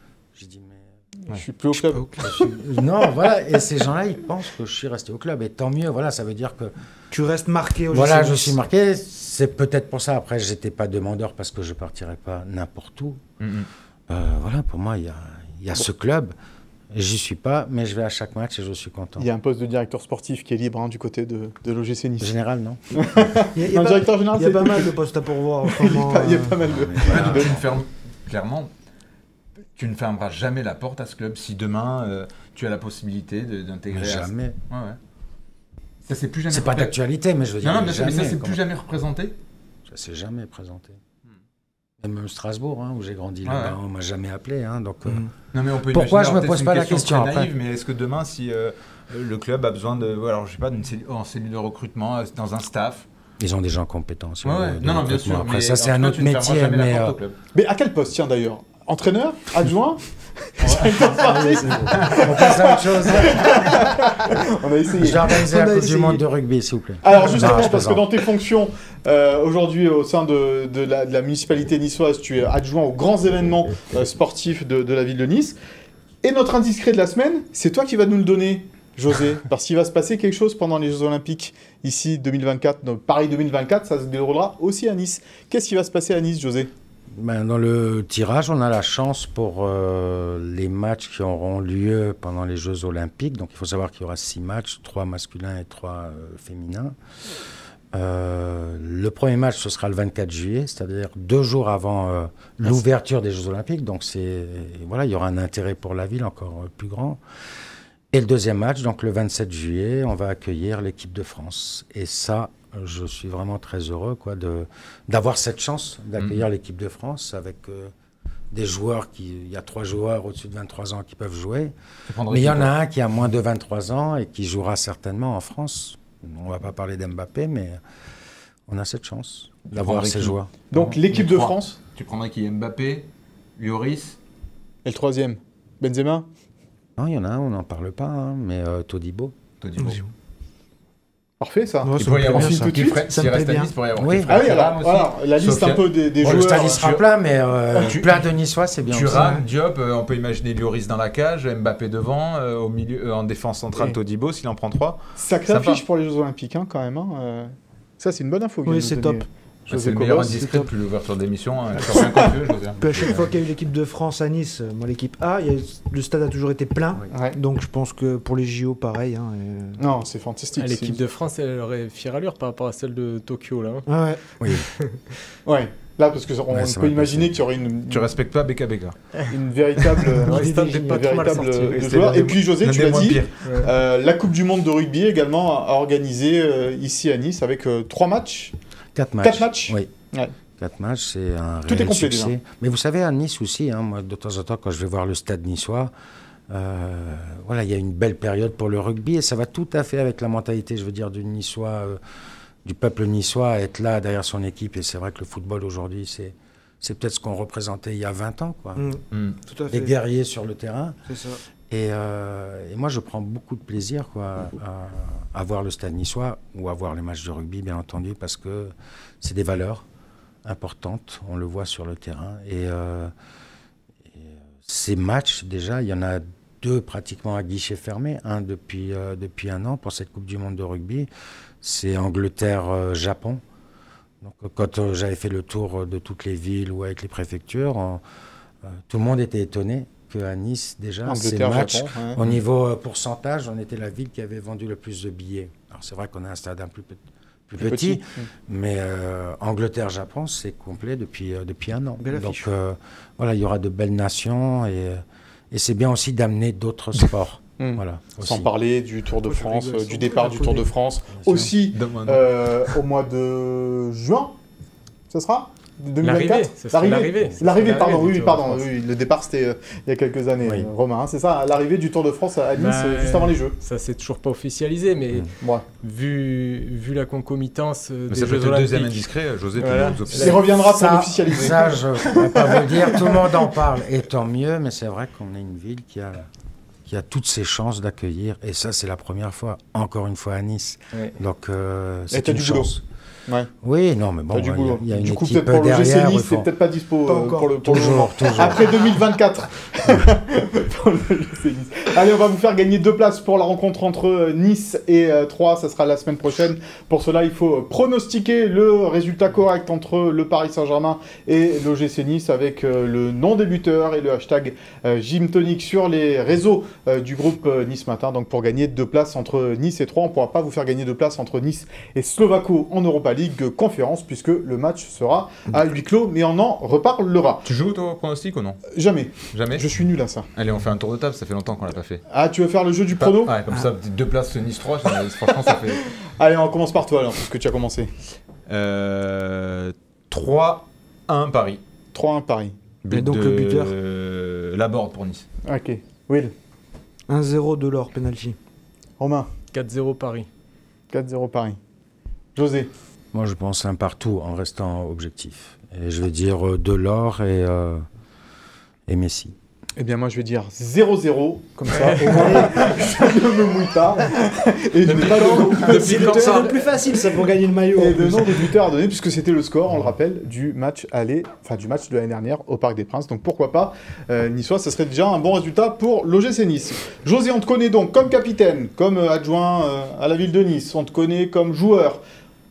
J'ai dit, mais. Je suis plus au club. non, voilà. Et ces gens-là, ils pensent que je suis resté au club. Et tant mieux, voilà, ça veut dire que. Tu restes marqué au Voilà, je suis marqué. C'est peut-être pour ça. Après, j'étais pas demandeur parce que je partirais pas n'importe où. Mm, mm. Euh, voilà, pour moi, il y a, il y a ce club. J'y suis pas, mais je vais à chaque match et je suis content. Il y a un poste de directeur sportif qui est libre hein, du côté de, de l'OGC Nice. Général, non Il y a, pas, directeur général, il y a c'est pas plus- mal de postes à pourvoir. Il y a pas- il y a pas mal de. Mais voilà. Ouais, tu ne fermes, clairement, tu ne fermeras jamais la porte à ce club si demain euh, tu as la possibilité d'intégrer. Mais à- jamais. Ouais, ouais. Ça c'est plus jamais. C'est pas d'actualité, mais je veux dire. Non, non, bien sûr, mais ça jamais, c'est plus jamais représenté. Ça s'est jamais présenté. Et même Strasbourg, hein, où j'ai grandi Ouais, là-bas, ouais. on m'a jamais appelé. hein, donc, euh, Mhm. Non, mais on peut Pourquoi je me pose pas la question, après Mais est-ce que demain, si euh, le club a besoin de, alors, je sais pas, d'une cellule, en cellule de recrutement, euh, dans un staff? Ils ont des gens compétents. Ouais, ouais. Non, non, bien sûr. Après, mais ça, c'est un autre métier. jamais Mais, euh. Mais à quel poste, tiens d'ailleurs? Entraîneur Adjoint allez, bon. on passe à autre chose. On a essayé. Organiser On la Coupe du Monde de rugby, s'il vous plaît. Alors justement, parce que dans tes fonctions euh, aujourd'hui au sein de, de la, de la municipalité niçoise, tu es adjoint aux grands événements euh, sportifs de, de la ville de Nice. Et notre indiscret de la semaine, c'est toi qui vas nous le donner, José, parce qu'il va se passer quelque chose pendant les Jeux Olympiques ici 2024, donc Paris 2024, ça se déroulera aussi à Nice. Qu'est-ce qui va se passer à Nice, José? Ben, dans le tirage, on a la chance pour euh, les matchs qui auront lieu pendant les Jeux Olympiques. Donc il faut savoir qu'il y aura six matchs, trois masculins et trois euh, féminins. Euh, le premier match, ce sera le 24 juillet, c'est-à-dire deux jours avant euh, l'ouverture des Jeux Olympiques. Donc c'est voilà, il y aura un intérêt pour la ville encore plus grand. Et le deuxième match, donc le 27 juillet, on va accueillir l'équipe de France. Et ça, je suis vraiment très heureux quoi, de, d'avoir cette chance d'accueillir l'équipe de France avec euh, des joueurs qui. Il y a trois joueurs au-dessus de 23 ans qui peuvent jouer. Mais il y en a un qui a moins de 23 ans et qui jouera certainement en France. On va pas parler d'Mbappé, mais on a cette chance d'avoir ces qui joueurs. Donc Non, l'équipe de. France Tu prendrais qui Mbappé, Lloris et le troisième, Benzema? Non, il y en a un, on n'en parle pas, hein, mais euh, Todibo. Todibo. Parfait ça. Ouais, Il pourrait y avoir S'il me reste. Nice, il pourrait y avoir Oui. Ah oui, alors, aussi. alors, la liste un peu des, des Bon, joueurs. stade il sera plein, mais euh, tu- plein de Niçois, c'est bien. aussi. Thuram, Diop, euh, on peut imaginer Lloris dans la cage, Mbappé devant, euh, au milieu, euh, en défense centrale Oui. Todibo s'il en prend trois. Sacrée affiche pour les Jeux Olympiques hein, quand même. hein. Ça c'est une bonne info. Oui, c'est top. José C'est le meilleur indiscret depuis l'ouverture de l'émission. hein. À chaque fois qu'il y a eu l'équipe de France à Nice, euh, moi l'équipe A, il y a- le stade a toujours été plein. Ouais. Donc je pense que pour les JO, pareil. hein, et- Non, c'est fantastique. Ah, L'équipe de France, elle aurait fière allure par rapport à celle de Tokyo. Là. hein. Ah ouais. Oui. Ouais. Là, parce qu'on Ouais, peut imaginer qu'il y aurait une, Tu respectes pas Beka Beka. une véritable, une Et puis José, tu l'as dit, euh, la Coupe du Monde de rugby également organisée euh, ici à Nice avec euh, trois matchs. Quatre matchs. Quatre matchs Oui. Ouais. Quatre matchs, c'est un Tout est réel complet, succès. déjà. Mais vous savez, à Nice aussi, hein, moi, de temps en temps, quand je vais voir le stade niçois, euh, voilà, il y a une belle période pour le rugby et ça va tout à fait avec la mentalité, je veux dire, du niçois, euh, du peuple niçois, à être là derrière son équipe. Et c'est vrai que le football aujourd'hui, c'est c'est peut-être ce qu'on représentait il y a 20 ans, quoi. Mm, tout à Les guerriers sur le terrain. C'est ça. Et, euh, et moi, je prends beaucoup de plaisir à, voir le stade niçois ou à voir les matchs de rugby, bien entendu, parce que c'est des valeurs importantes. On le voit sur le terrain. Et, euh, euh, ces matchs, déjà, il y en a deux pratiquement à guichet fermé. Un depuis, depuis un an pour cette Coupe du Monde de rugby. C'est Angleterre-Japon. Donc, quand j'avais fait le tour de toutes les villes ou avec les préfectures, tout le monde était étonné qu'à Nice, déjà, ces matchs, Japon. au niveau euh, pourcentage, on était la ville qui avait vendu le plus de billets. Alors c'est vrai qu'on a un stade un plus, pe- plus Plus petit, petit. mais euh, Angleterre-Japon, c'est complet depuis, euh, depuis un an. Belle Donc euh, voilà, il y aura de belles nations et, et c'est bien aussi d'amener d'autres sports. Mm. voilà, Sans aussi. parler du Tour de France, euh, du départ du Tour de. France. Aussi euh, au mois de juin, ce sera 2024 ce serait l'arrivée. L'arrivée, pardon, oui, pardon. Oui, le départ, c'était euh, il y a quelques années, Oui. euh, Romain. hein, c'est ça, l'arrivée du Tour de France à Nice, Bah, euh, juste avant les Jeux. Ça, c'est toujours pas officialisé, mais Mm. Ouais. vu, vu la concomitance Mais des ça peut être le deuxième Olympiques. indiscret, José. Voilà. Il reviendra pour Ça- l'officialiser. Ça, je ne vais pas vous le dire, tout le monde en parle, et tant mieux, mais c'est vrai qu'on est une ville qui a, qui a toutes ses chances d'accueillir, et ça, c'est la première fois, encore une fois à Nice. Ouais. Donc, euh, Et c'est une du boulot. chance. Ouais. Oui, non, mais bon, il y a- y une du coup, équipe peut-être pour le GC. Nice, c'est peut-être pas dispo Pas euh, encore. pour le, pour le. Toujours, toujours. Après 2024. Pour le GC Nice. Allez, on va vous faire gagner deux places pour la rencontre entre euh, Nice et euh, Troyes. Ça sera la semaine prochaine. Pour cela, il faut pronostiquer le résultat correct entre le Paris Saint-Germain et l'OGC Nice avec euh, le nom des buteurs et le hashtag euh, Gymtonic sur les réseaux euh, du groupe euh, Nice Matin. Donc pour gagner deux places entre Nice et Troyes, on ne pourra pas vous faire gagner deux places entre Nice et Slovako en Europa League euh, conférence puisque le match sera à huis clos, mais on en reparlera. Tu joues toi au pronostic ou non Jamais. Jamais Je suis nul à ça. Allez, on fait un tour de table, ça fait longtemps qu'on l'a pas fait. Ah, tu veux faire le jeu du prono Ouais, comme ça, deux places Nice 3, ça- franchement, ça fait. Allez, on commence par toi alors, parce que tu as commencé. Euh, 3-1 Paris. 3-1 Paris. But donc de- le buteur Laborde pour Nice. Ok. Will. 1-0 de l'or, penalty. Romain. 4-0 Paris. 4-0 Paris. José. Moi, je pense un partout en restant objectif. Et je vais dire euh, Delors et, euh, et Messi. Eh bien, moi, je vais dire 0-0, comme ça, au moins, je ne me mouille pas. Et je n'ai pas de, C'est le c'est le plus facile, ça, pour gagner le maillot. et de plus. nom de buteur à donner, puisque c'était le score, on le rappelle, du match aller, enfin du match de l'année dernière au Parc des Princes. Donc pourquoi pas euh, Niçois, ça serait déjà un bon résultat pour l'OGC Nice. José, on te connaît donc comme capitaine, comme euh, adjoint euh, à la ville de Nice, on te connaît comme joueur,